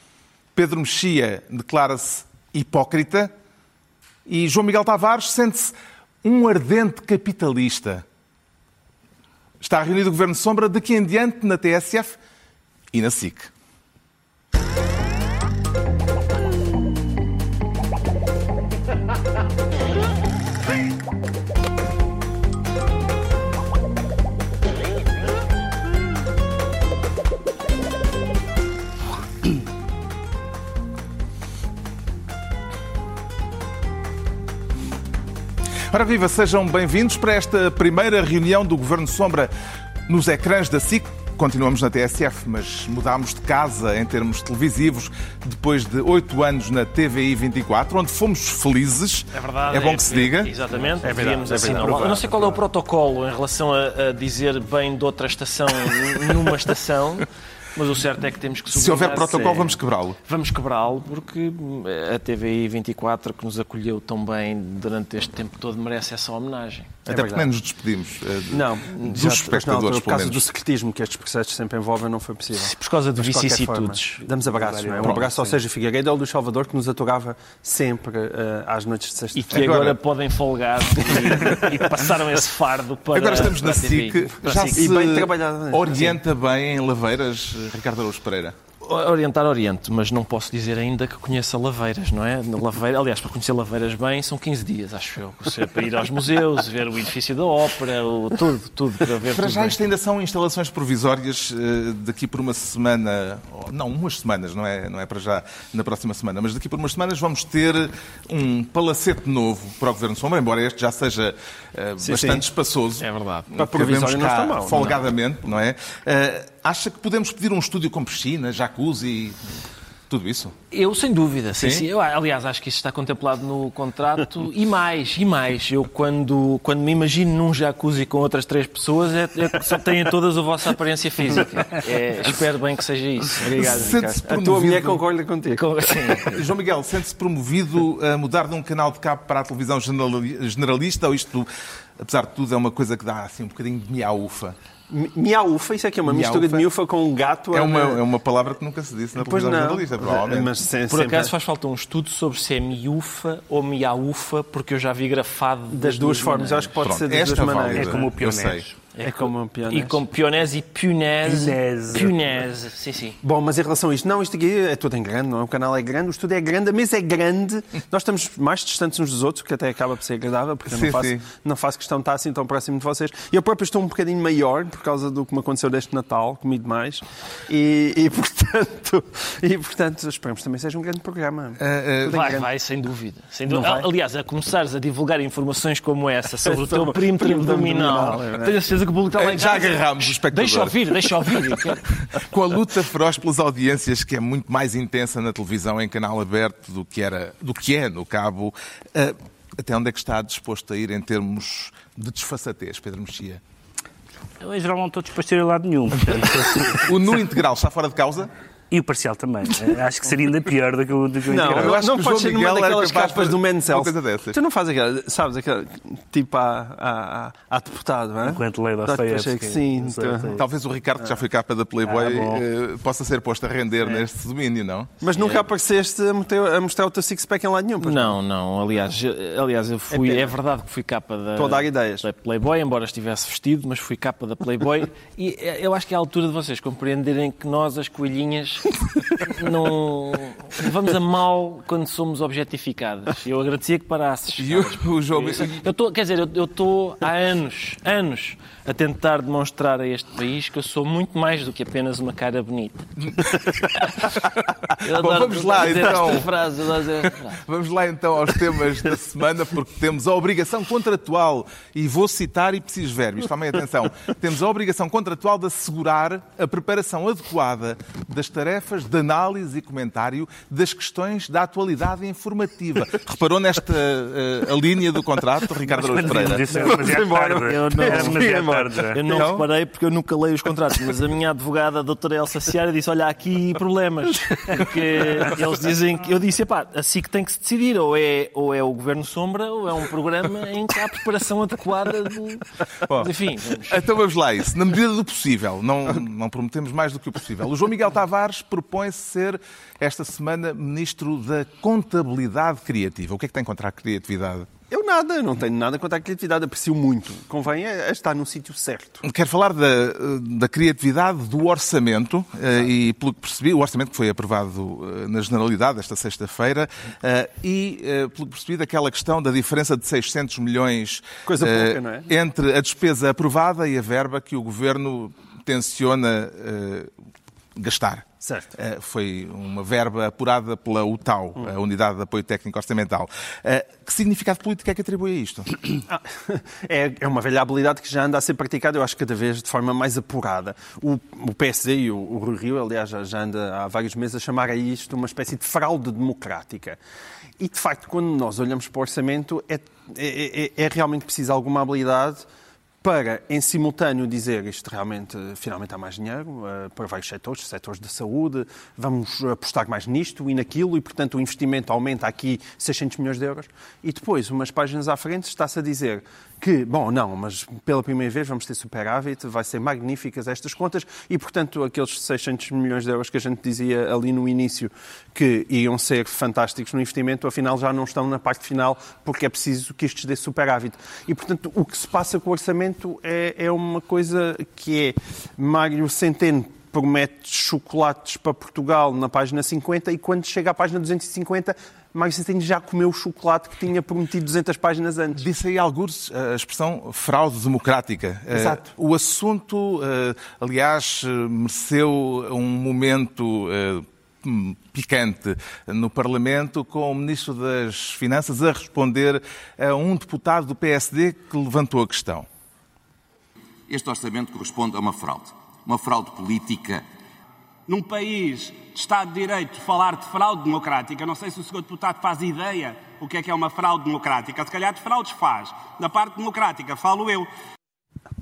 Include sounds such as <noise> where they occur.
Pedro Mexia declara-se hipócrita. E João Miguel Tavares sente-se um ardente capitalista. Está reunido o Governo Sombra daqui em diante na TSF e na SIC. Ora viva, sejam bem-vindos para esta primeira reunião do Governo Sombra nos ecrãs da SIC. Continuamos na TSF, mas mudámos de casa em termos televisivos depois de oito anos na TVI 24, onde fomos felizes. É verdade. É bom que se diga. Exatamente. É verdade, Devíamos é assim, verdade. não- Eu não sei qual é o protocolo em relação a, a dizer bem de outra estação <laughs> numa estação, mas o certo é que temos que Se houver protocolo, vamos quebrá-lo. Vamos quebrá-lo porque a TVI 24 que nos acolheu tão bem durante este tempo todo merece essa homenagem. Até porque verdade. nem nos despedimos eh, Não, dos já- espectadores, não, por causa do secretismo que estes processos sempre envolvem, não foi possível. Por causa de Mas, vicissitudes. forma, Damos abraços, não é? Um abraço ao. Sérgio Figueiredo ou do Salvador, que nos aturava sempre eh, às noites de E sexta-feira. que agora, Agora- podem folgar e, e passaram esse fardo para Agora estamos na para. SIC. Já SIC. se E bem né? orienta bem em Laveiras, Ricardo Araújo Pereira. Orientar, oriento, mas não posso dizer ainda que conheça Laveiras, não é? Laveira, aliás, para conhecer Laveiras bem são 15 dias, acho eu. Seja, para ir aos museus, ver o edifício da ópera, o, tudo, tudo, para ver Para já bem. isto ainda são instalações provisórias eh, daqui por uma semana, não, umas semanas, não é, não é para já na próxima semana, mas daqui por umas semanas vamos ter um palacete novo para o Governo Sombra, embora este já seja eh, Sim, bastante sim. espaçoso. É verdade. Para provisório não está mal, não é? Folgadamente, não é? Eh, acha que podemos pedir um estúdio com piscina, jacuzzi, tudo isso? Eu, sem dúvida, sim, Sim? sim. Eu, aliás, acho que isso está contemplado no contrato. E mais, e mais. Eu, quando, quando me imagino num jacuzzi com outras três pessoas, é, é que só têm todas a vossa aparência física. É, espero bem que seja isso. Obrigado, Sente-se Ricardo. A tua mulher promovido- concorda contigo. Com- sim. João Miguel, sente-se promovido a mudar de um canal de cabo para a televisão generali- generalista ou isto, apesar de tudo, é uma coisa que dá assim um bocadinho de miaufa? Mi- Miaufa, isso é que é uma Miaufa. mistura de miúfa com um gato. É uma, a- é uma palavra que nunca se disse na Pois televisão não. jornalista, provavelmente. Mas sem- Por sempre- acaso faz falta um estudo sobre se é miúfa ou miaufa, porque eu já vi grafado das duas formas, eu acho que pode Pronto, ser das esta duas válida, maneiras. É como o eu pionés. sei. É como um piano. E com pionés e punese. Punese. Punese, sim, sim. Bom, mas em relação a isto, não, isto aqui é tudo em grande, não é? O canal é grande, o estúdio é grande, a mesa é grande. Nós estamos mais distantes uns dos outros, que até acaba por ser agradável, porque eu Sim, não faço, sim. não faço questão de estar assim tão próximo de vocês. Eu próprio estou um bocadinho maior, por causa do que me aconteceu deste Natal, comi demais. E, e, <laughs> portanto, <laughs> e, portanto, esperamos que também seja um grande programa. Tudo em Vai, grande. vai, sem dúvida. Sem dúvida. vai? Aliás, a começares a divulgar informações como essa sobre o <laughs> teu perímetro abdominal, é tenho a certeza que o público está lá em já casa. agarrámos o espectador. Deixa ouvir, deixa ouvir. <laughs> Com a luta feroz pelas audiências, que é muito mais intensa na televisão em canal aberto do que, era, do que é no cabo, eh, até onde é que está disposto a ir em termos de desfaçatez, Pedro Mexia? Eu, em geral, não estou disposto a ir a lado nenhum. O nu integral está fora de causa? E o parcial também. Eh, <laughs> Acho que seria ainda pior do que o, do que o Não, integral. eu acho não que o pode João ser numa Miguel era daquelas capaz de capas do uma coisa dessas. Tu não fazes aquela, sabes, aquela, tipo a, a, a, a deputado, não é? Enquanto lei Dá-te para achar que Dostoiévski. Sim, Não sei, então. sei. Talvez o Ricardo, que já foi capa da Playboy, Ah, bom. eh, possa ser posto a render neste domínio, não? Mas nunca apareceste a mostrar, a mostrar o teu six-pack em lado nenhum. pois Não, não. Aliás, eu- aliás eu fui. É, verdade que fui capa da, Estou a dar ideias. da Playboy, embora estivesse vestido, mas fui capa da Playboy. <laughs> e eh, eu acho que é a altura de vocês compreenderem que nós, as coelhinhas, não vamos a mal quando somos objetificadas. Eu agradecia que parasses. E o, o João Eu estou, quer dizer, eu- eu estou há anos, anos, a tentar demonstrar a este país que eu sou muito mais do que apenas uma cara bonita. <laughs> Eu Bom, adoro vamos lá, então. Eu frase. Vamos lá então aos temas da semana, porque temos a obrigação contratual, e vou citar e preciso verbos, tomem atenção, temos a obrigação contratual de assegurar a preparação adequada das tarefas tarefas de análise e comentário das questões da atualidade informativa. Reparou nesta uh, a linha do contrato, Ricardo Araújo Pereira? Isso demasiado embora. Eu não- já. Eu não, Não? reparei porque eu nunca leio os contratos, mas a minha advogada, a doutora Elsa Seara, disse, olha, há aqui problemas. Porque eles dizem que... Eu disse, epá, assim que tem que se decidir, ou é, ou é o Governo Sombra, ou é um programa em que há preparação adequada do... Mas, enfim, vamos- Então vamos lá, isso. Na medida do possível, não, não prometemos mais do que o possível. O João Miguel Tavares propõe-se ser, esta semana, Ministro da Contabilidade Criativa. O que é que tem contra a criatividade? Eu nada, não tenho nada contra a criatividade, aprecio muito. Convém é, é estar no sítio certo. Quero falar da, da criatividade do orçamento eh, e, pelo que percebi, o orçamento que foi aprovado eh, na Generalidade esta sexta-feira eh, e, pelo que percebi, daquela questão da diferença de 600 milhões Coisa pouca, não é? entre a despesa aprovada e a verba que o Governo tenciona gastar. Certo. Eh, Foi uma verba apurada pela UTAU, a Unidade de Apoio Técnico Orçamental. Eh, Que significado político é que atribui a isto? <coughs> Ah, é, é uma velha habilidade que já anda a ser praticada, eu acho, cada vez de forma mais apurada. O, o PSD e o, o Rui Rio, aliás, já, já anda há vários meses a chamar a isto uma espécie de fraude democrática. E, de facto, quando nós olhamos para o orçamento, é, é, é- é realmente preciso alguma habilidade para, em simultâneo, dizer isto realmente, finalmente há mais dinheiro eh, para vários setores, setores da saúde, vamos apostar mais nisto e naquilo e, portanto, o investimento aumenta aqui 600 milhões de euros. E depois, umas páginas à frente, está-se a dizer que, bom, não, mas pela primeira vez vamos ter superávit, vai ser magníficas estas contas e, portanto, aqueles 600 milhões de euros que a gente dizia ali no início que iam ser fantásticos no investimento, afinal já não estão na parte final porque é preciso que isto dê superávit. E, portanto, o que se passa com o orçamento é, é uma coisa que é Mário Centeno promete chocolates para Portugal na página 50 e quando chega à página 250 Mário Centeno já comeu o chocolate que tinha prometido 200 páginas antes. Disse aí alguns a expressão fraude democrática. Eh, Exato. O assunto, eh, aliás, eh, mereceu um momento eh, hum, picante no Parlamento, com o Ministro das Finanças a responder a um deputado do PSD que levantou a questão. Este orçamento corresponde a uma fraude. Uma fraude política. Num país de Estado de Direito, falar de fraude democrática, não sei se o Sr. Deputado faz ideia o que é que é uma fraude democrática. Se calhar de fraudes faz. Da parte democrática, falo eu.